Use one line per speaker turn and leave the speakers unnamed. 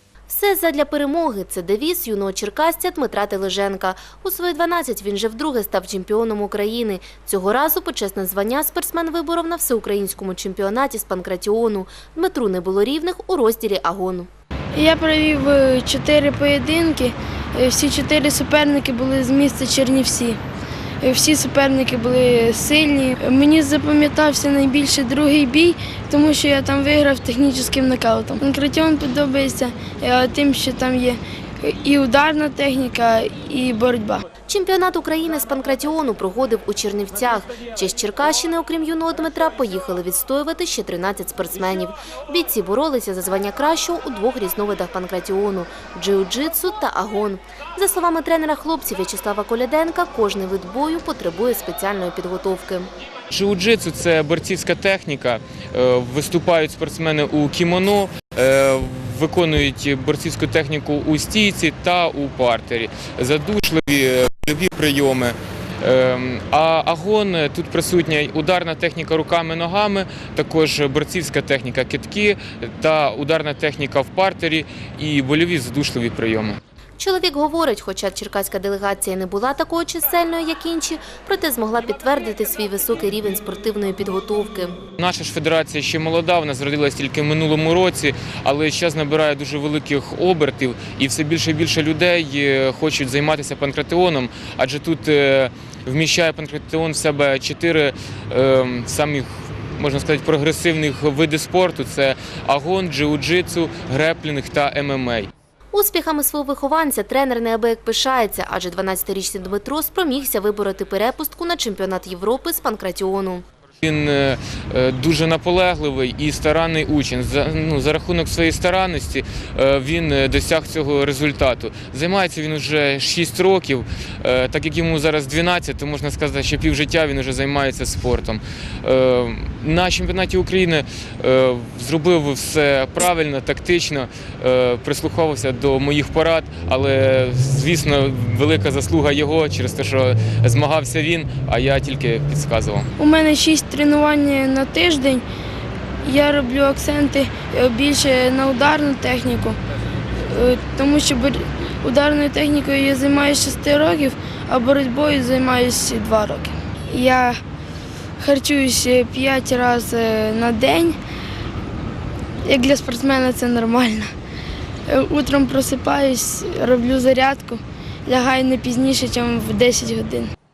Все задля перемоги – це девіз юного черкасця Дмитра Тележенка. У свої 12 він вже вдруге став чемпіоном України. Цього разу почесне звання спортсмен виборов на всеукраїнському чемпіонаті з панкратіону. Дмитру не було рівних у розділі агону.
Я провів е, чотири поєдинки. Е, Всі чотири суперники були з міста Чернівці. Всі суперники були сильні. Мені запам'ятався найбільше другий бій, тому що я там виграв технічним нокаутом. Конкретіон подобається е, тим, що там є і ударна техніка, і боротьба.
Чемпіонат України з панкратіону проходив у Чернівцях. В Честь Черкащини, окрім юного Дмитра, поїхали відстоювати ще 13 спортсменів. Бійці боролися за звання кращого у двох різновидах панкратіону – джиу-джитсу та агон. За словами тренера хлопців В'ячеслава Коляденка, кожний вид бою потребує спеціальної підготовки.
Джиу-джитсу – це борцівська техніка. Е, Виступають спортсмени у кімоно, е, виконують борцівську техніку у стійці та у партері. Задушливі е, больові прийоми. Е, А агон е, тут присутня ударна техніка руками-ногами, також борцівська техніка китки та ударна техніка в партері і больові задушливі прийоми.
Чоловік говорить, хоча черкаська делегація не була такою чисельною, як інші, проте змогла підтвердити свій високий рівень спортивної підготовки.
Наша ж федерація ще молода, вона зродилась тільки в минулому році, але зараз набирає дуже великих обертів, і все більше і більше людей е, хочуть займатися панкратеоном, адже тут е, вміщає панкратеон в себе чотири е, самих. Можна сказати, прогресивних види спорту це агон, джиу-джитсу, греплінг та ММА.
Успіхами свого вихованця тренер неабияк пишається, адже 12-річний Дмитро спромігся вибороти перепустку на чемпіонат Європи з панкратіону.
Він е, е, дуже наполегливий і старанний учень. За ну, за рахунок своєї старанності е, він досяг цього результату. Займається він вже 6 років, так як йому зараз 12, то можна сказати, що півжиття він вже займається спортом. На чемпіонаті України зробив все правильно, тактично, прислухався до моїх порад, але звісно, велика заслуга його через те, що змагався він, а я тільки підсказував.
У мене 6 тренування на тиждень. Я роблю акценти е, більше на ударну техніку, е, тому що ударною технікою я займаюся 6 років, а боротьбою займаюся 2 роки. Я харчуюся 5 разів е, на день. Як для спортсмена це нормально. Утром просипаюсь, роблю зарядку, лягаю не пізніше, ніж в 10 годин.